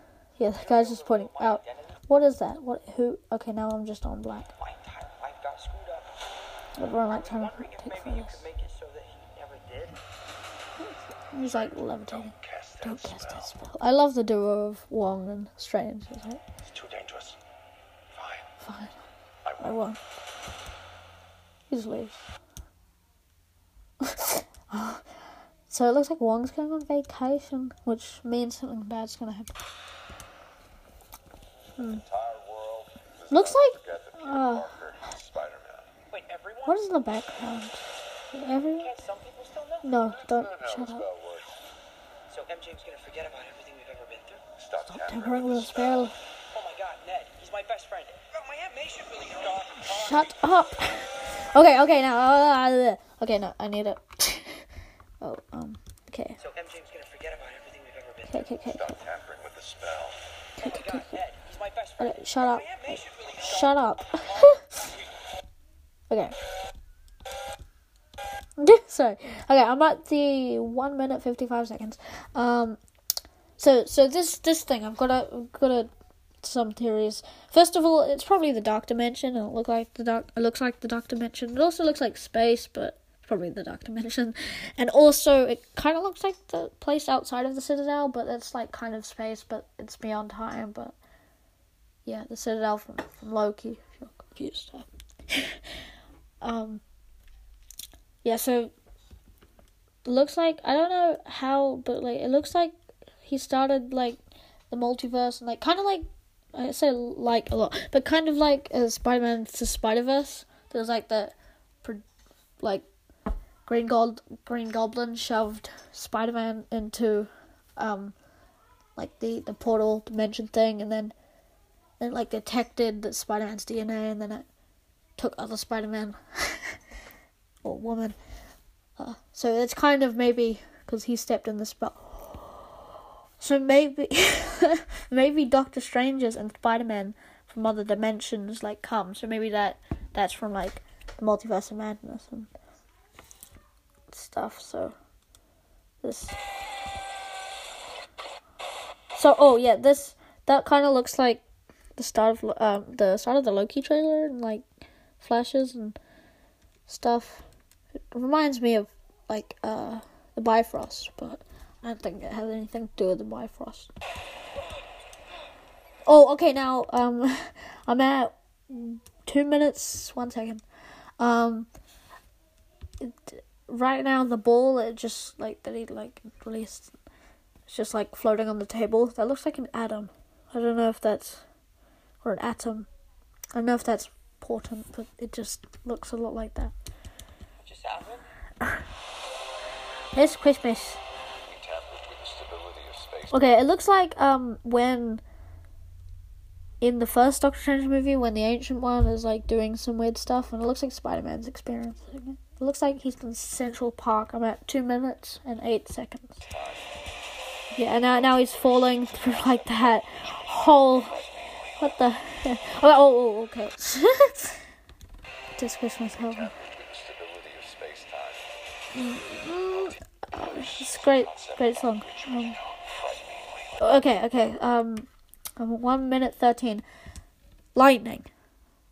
Yeah, the guy's just pointing out. What is that? What? Who? Okay, now I'm just on black. my got screwed up? Everyone like trying to take maybe you photos. could make it so that he never did. He's like levitating. Don't cast that spell. I love the duo of Wong and Strange. It's like, It's too dangerous. Fine. fine, I I won't. won't. He just leaves. so it looks like Wong's going on vacation, which means something bad's gonna happen. The entire world Looks like- forget that Peter uh, Spider-Man. Wait, everyone? What is in the background? Everyone? Can't some people still know? No, don't That's not how shut up. So MJ's gonna forget about everything we've ever been through? Stop, Tampering with a spell. Oh my god, Ned, he's my best friend. My Aunt May should really. Shut up. Okay, okay, now. Uh, okay, no, I need it. oh, um, okay. So MJ's gonna forget about everything we've ever been Okay, okay, okay. Stop tampering with the spell. My god, Ned, he's my best friend. Okay, shut up. My Aunt May should really Shut up. okay. Sorry. Okay, I'm at the one minute fifty five seconds. Um, so so this this thing I've got a I've got a some theories. First of all, it's probably the dark dimension. It look like the dark. It looks like the dark dimension. It also looks like space, but it's probably the dark dimension. And also, it kind of looks like the place outside of the Citadel, but it's like kind of space, but it's beyond time. But yeah, the Citadel from from Loki. If you're confused. um. Yeah. So. Looks like I don't know how, but like it looks like he started like the multiverse and like kind of like I say like a lot, but kind of like uh, Spider Man to Spider Verse. There's like the like Green Gold Green Goblin shoved Spider Man into um like the the portal dimension thing, and then then like detected that Spider Man's DNA, and then it took other Spider Man or woman. Uh, so it's kind of maybe because he stepped in the spot. So maybe, maybe Doctor Strangers and Spider Man from other dimensions like come. So maybe that that's from like the multiverse of madness and stuff. So this. So oh yeah, this that kind of looks like the start of um the start of the Loki trailer and like flashes and stuff. It reminds me of like uh the Bifrost, but I don't think it has anything to do with the Bifrost. Oh, okay. Now, um, I'm at two minutes. One second. Um, it, right now the ball it just like that he like released. It's just like floating on the table. That looks like an atom. I don't know if that's or an atom. I don't know if that's important, but it just looks a lot like that. Just happened? It's Christmas. We tampered with the stability of space. Okay, it looks like um when in the first Doctor Strange movie when the ancient one is like doing some weird stuff and it looks like Spider Man's experiencing it. It looks like he's in Central Park. I'm at two minutes and eight seconds. Yeah, and now now he's falling through like that hole. what the oh, oh, oh okay. Just Christmas space time. It's great, great song. Um, okay, okay. Um, um, one minute thirteen. Lightning.